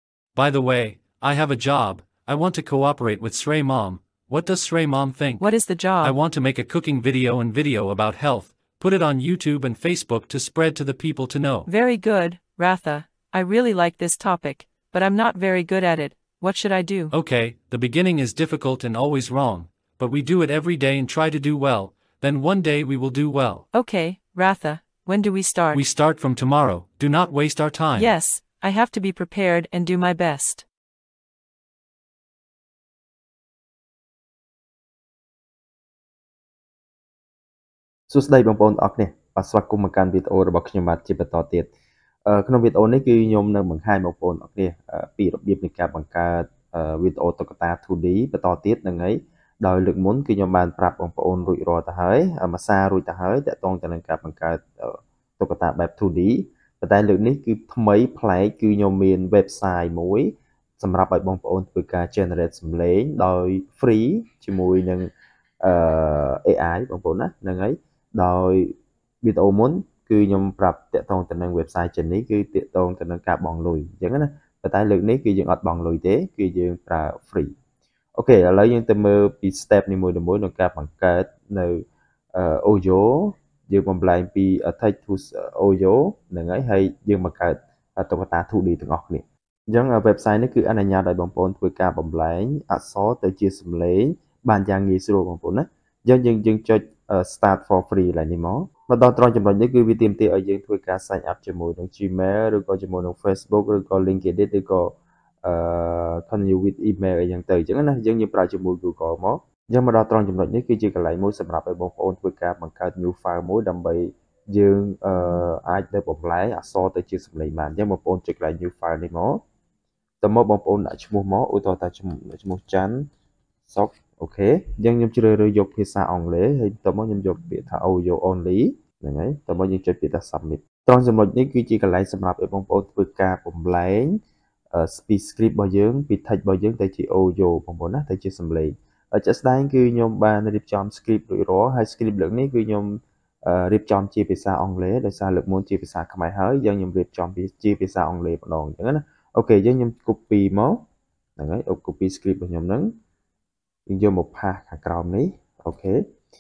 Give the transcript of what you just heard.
By the way, I have a job, I want to cooperate with Sray Mom. What does Sray Mom think? What is the job? I want to make a cooking video and video about health, put it on YouTube and Facebook to spread to the people to know. Very good, Ratha. I really like this topic, but I'm not very good at it. What should I do? Okay, the beginning is difficult and always wrong, but we do it every day and try to do well, then one day we will do well. Okay, Ratha, when do we start? We start from tomorrow, do not waste our time. Yes, I have to be prepared and do my best. So, ស្ដីបងប្អូនអរគ្នាបាទស្វាគមន៍មកកាន់វីដេអូរបស់ខ្ញុំបាទជាបន្តទៀតក្នុងវីដេអូនេះគឺខ្ញុំនឹងបង្ហាញបងប្អូនអរគ្នាពីរបៀបនៃការបង្កើតវីដេអូតុក្កតា 2D បន្តទៀតនឹងហើយ ដោយលើកមុនគឺខ្ញុំបានប្រាប់បងប្អូនរួចរាល់ទៅហើយមួយសាររួចទៅហើយតកតងទៅនឹងការបង្កើតតុក្កតាបែប 2D ប៉ុន្តែលើកនេះគឺថ្មីប្លែកគឺខ្ញុំមាន website មួយសម្រាប់ឲ្យបងប្អូនធ្វើការ generate សំឡេងដោយ free ជាមួយនឹង AI បងប្អូនណាហ្នឹងហើយដោយវីដេអូមុនគឺខ្ញុំប្រាប់តាក់ទងទៅនឹង website ចិននេះគឺតាក់ទងទៅនឹងការបង់លុយអញ្ចឹងណាប៉ុន្តែលើកនេះគឺយើងអត់បង់លុយទេ គឺយើងប្រើ free អូខេឥឡូវយើងទៅមើលពី step នីមួយៗក្នុងការបង្កើតនៅ audio យើងបំលែងពី text to audio ហ្នឹងហើយហើយយើងបង្កើតតុក្កតា 2D ទាំងអស់គ្នាអញ្ចឹង website នេះគឺអនុញ្ញាតឲ្យបងប្អូនធ្វើការបំលែងអក្សរទៅជាសំឡេងបានយ៉ាងងាយស្រួលបងប្អូនណាយើងយើងយើងចុច start for free ឡើយនេះមកមកដល់ត្រង់ចំណុចនេះគឺវាទាមទារឲ្យយើងធ្វើការ sign up ជាមួយនឹង Gmail ឬក៏ជាមួយនឹង Facebook ឬក៏ LinkedIn ឬក៏ អឺ continue with email អីចឹងទៅអញ្ចឹងណាយើងយើងប្រើជាមួយ Google មកយើងមកដល់ត្រង់ចំណុចនេះគឺជាកន្លែងមួយសម្រាប់ឲ្យបងប្អូនធ្វើការបង្កើត new file មួយដើម្បីយើងអឺអាចទៅបំលែងអក្សរទៅជាសំឡេងបានអញ្ចឹងបងប្អូនចុចកន្លែង new file នេះមកតមកបងប្អូនដាក់ឈ្មោះមកឧទាហរណ៍ថាឈ្មោះច័ន្ទសុកអូខេអញ្ចឹងខ្ញុំជ្រើសរើសយកភាសាអង់គ្លេសហើយបន្ទាប់មកខ្ញុំយកពាក្យថា audio only ហ្នឹងហើយបន្ទាប់មកយើងចុចពាក្យថា submit ត្រង់ចំណុចនេះគឺជាកន្លែងសម្រាប់ឲ្យបងប្អូនធ្វើការបំលែង speed script របស់យើងពី text របស់យើងទៅជា audio បងប្អូនណាទៅជាសំឡេងជាក់ស្ដែងគឺខ្ញុំបានរៀបចំ script រួចរាល់ហើយ script លើកនេះគឺខ្ញុំរៀបចំជាភាសាអង់គ្លេសដោយសារលើកមុនជាភាសាខ្មែរហើយយើងខ្ញុំរៀបចំជាភាសាអង់គ្លេសម្ដងអញ្ចឹងណាអូខេយើងខ្ញុំ copy មកហ្នឹងហើយ copy script របស់ខ្ញុំហ្នឹងយើងយកមកផាសខាងក្រោមនេះអូខេ